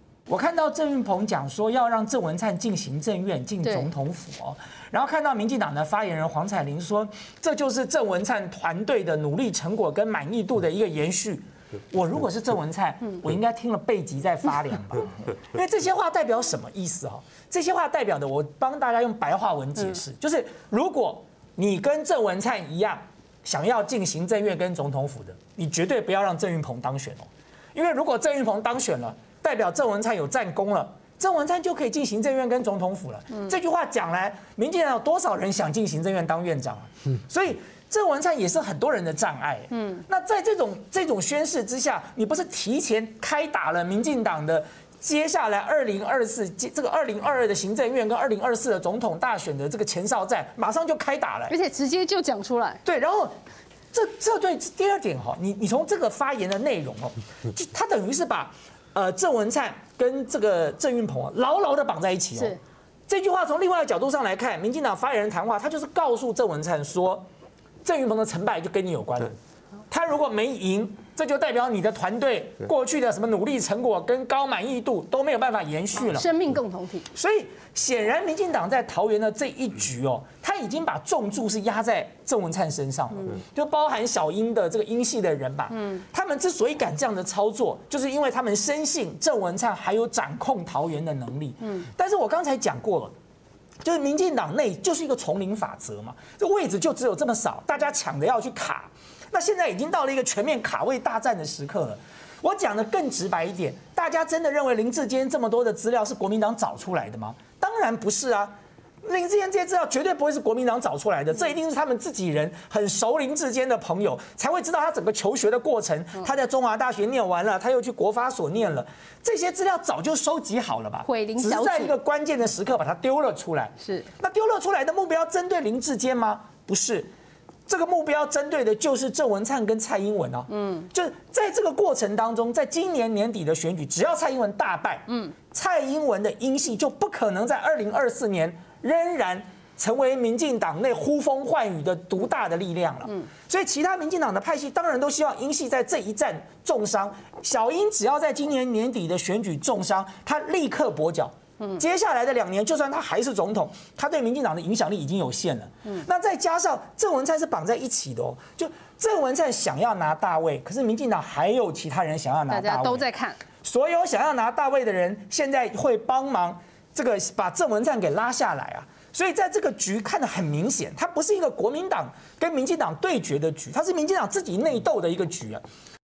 我看到郑运鹏讲说要让郑文灿进行政院、进总统府哦，然后看到民进党的发言人黄彩玲说，这就是郑文灿团队的努力成果跟满意度的一个延续。我如果是郑文灿，我应该听了背脊在发凉吧？因为这些话代表什么意思哦？这些话代表的，我帮大家用白话文解释，就是如果你跟郑文灿一样想要进行政院跟总统府的，你绝对不要让郑运鹏当选哦，因为如果郑运鹏当选了。代表郑文灿有战功了，郑文灿就可以进行政院跟总统府了。这句话讲来，民进党有多少人想进行政院当院长啊？所以郑文灿也是很多人的障碍。嗯，那在这种这种宣誓之下，你不是提前开打了民进党的接下来二零二四这个二零二二的行政院跟二零二四的总统大选的这个前哨战，马上就开打了，而且直接就讲出来。对，然后这这对第二点哈，你你从这个发言的内容哦，就他等于是把。呃，郑文灿跟这个郑运鹏牢牢的绑在一起哦。这句话从另外一个角度上来看，民进党发言人谈话，他就是告诉郑文灿说，郑运鹏的成败就跟你有关了。他如果没赢。这就代表你的团队过去的什么努力成果跟高满意度都没有办法延续了。生命共同体。所以显然，民进党在桃园的这一局哦，他已经把重注是压在郑文灿身上了，就包含小英的这个英系的人吧。嗯，他们之所以敢这样的操作，就是因为他们深信郑文灿还有掌控桃园的能力。嗯，但是我刚才讲过了，就是民进党内就是一个丛林法则嘛，这位置就只有这么少，大家抢着要去卡。那现在已经到了一个全面卡位大战的时刻了。我讲的更直白一点，大家真的认为林志坚这么多的资料是国民党找出来的吗？当然不是啊，林志坚这些资料绝对不会是国民党找出来的，这一定是他们自己人很熟林志坚的朋友才会知道他整个求学的过程。他在中华大学念完了，他又去国法所念了，这些资料早就收集好了吧？只是在一个关键的时刻把它丢了出来。是，那丢了出来的目标针对林志坚吗？不是。这个目标针对的就是郑文灿跟蔡英文啊，嗯，就是在这个过程当中，在今年年底的选举，只要蔡英文大败，嗯，蔡英文的音系就不可能在二零二四年仍然成为民进党内呼风唤雨的独大的力量了，嗯，所以其他民进党的派系当然都希望英系在这一战重伤，小英只要在今年年底的选举重伤，他立刻跛脚。接下来的两年，就算他还是总统，他对民进党的影响力已经有限了。嗯那再加上郑文灿是绑在一起的哦，就郑文灿想要拿大位，可是民进党还有其他人想要拿大位，大家都在看。所有想要拿大位的人，现在会帮忙这个把郑文灿给拉下来啊。所以在这个局看得很明显，它不是一个国民党跟民进党对决的局，它是民进党自己内斗的一个局啊。